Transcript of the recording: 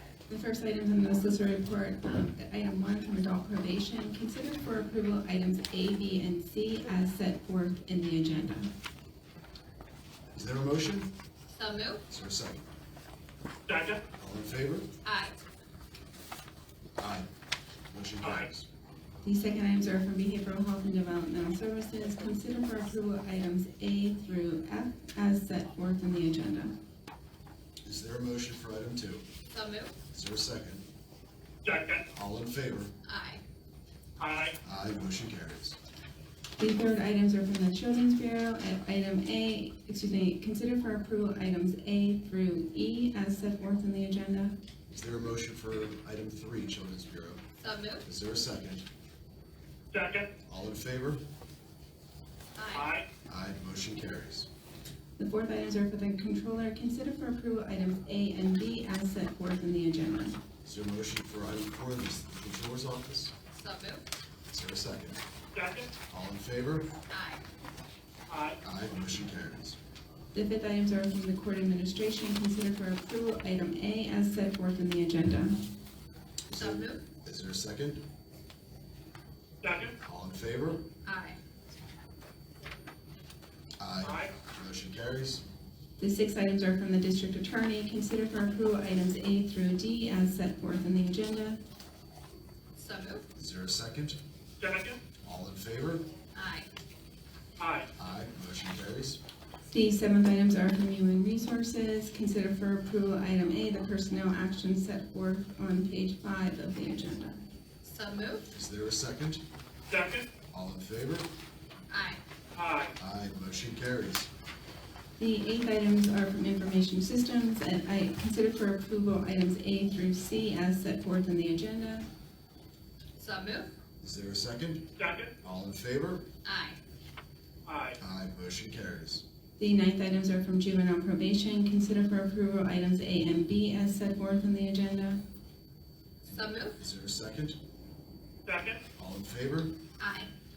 The first items in the solicitor report, um, item one from adult probation, consider for approval items A, B, and C as set forth in the agenda. Is there a motion? So moved. Is there a second? Second, All in favor? Aye. Aye. Motion Aye. carries. The second items are from Behavioral Health and Developmental Services. Consider for approval items A through F as set forth in the agenda. Is there a motion for item two? So moved. Is there a second? second, All in favor? Aye. aye. Aye. Motion carries. The third items are from the Children's Bureau. At Item A, excuse me, consider for approval items A through E as set forth in the agenda. Is there a motion for item three, Children's Bureau? So moved. Is there a second? Second, All in favor? Aye. aye. Aye, motion carries. The fourth items are for the Controller. Consider for approval items A and B as set forth in the agenda. Is there a motion for item four, the Controller's Office? So moved. Is there a second? Second, All in favor? Aye. aye. Aye, motion carries. The fifth items are from the Court Administration. Consider for approval item A as set forth in the agenda. Is So there- moved. Is there a second? Second, All in favor? Aye. Aye, motion carries. The six items are from the district attorney. Consider for approval items A through D as set forth in the agenda. So moved. Is there a second? second, All in favor? Aye. aye. Aye, motion carries. The seventh items are from human resources. Consider for approval item A, the personnel action set forth on page five of the agenda. So moved. Is there a second? Second, All in favor? Aye. aye. Aye, motion carries. The eighth items are from information systems, and I consider for approval items A through C as set forth in the agenda. So moved. Is there a second? Second, All in favor? Aye. aye. Aye, motion carries. The ninth items are from juvenile probation. Consider for approval items A and B as set forth in the agenda. So moved. Is there a second? Second, All in favor? Aye.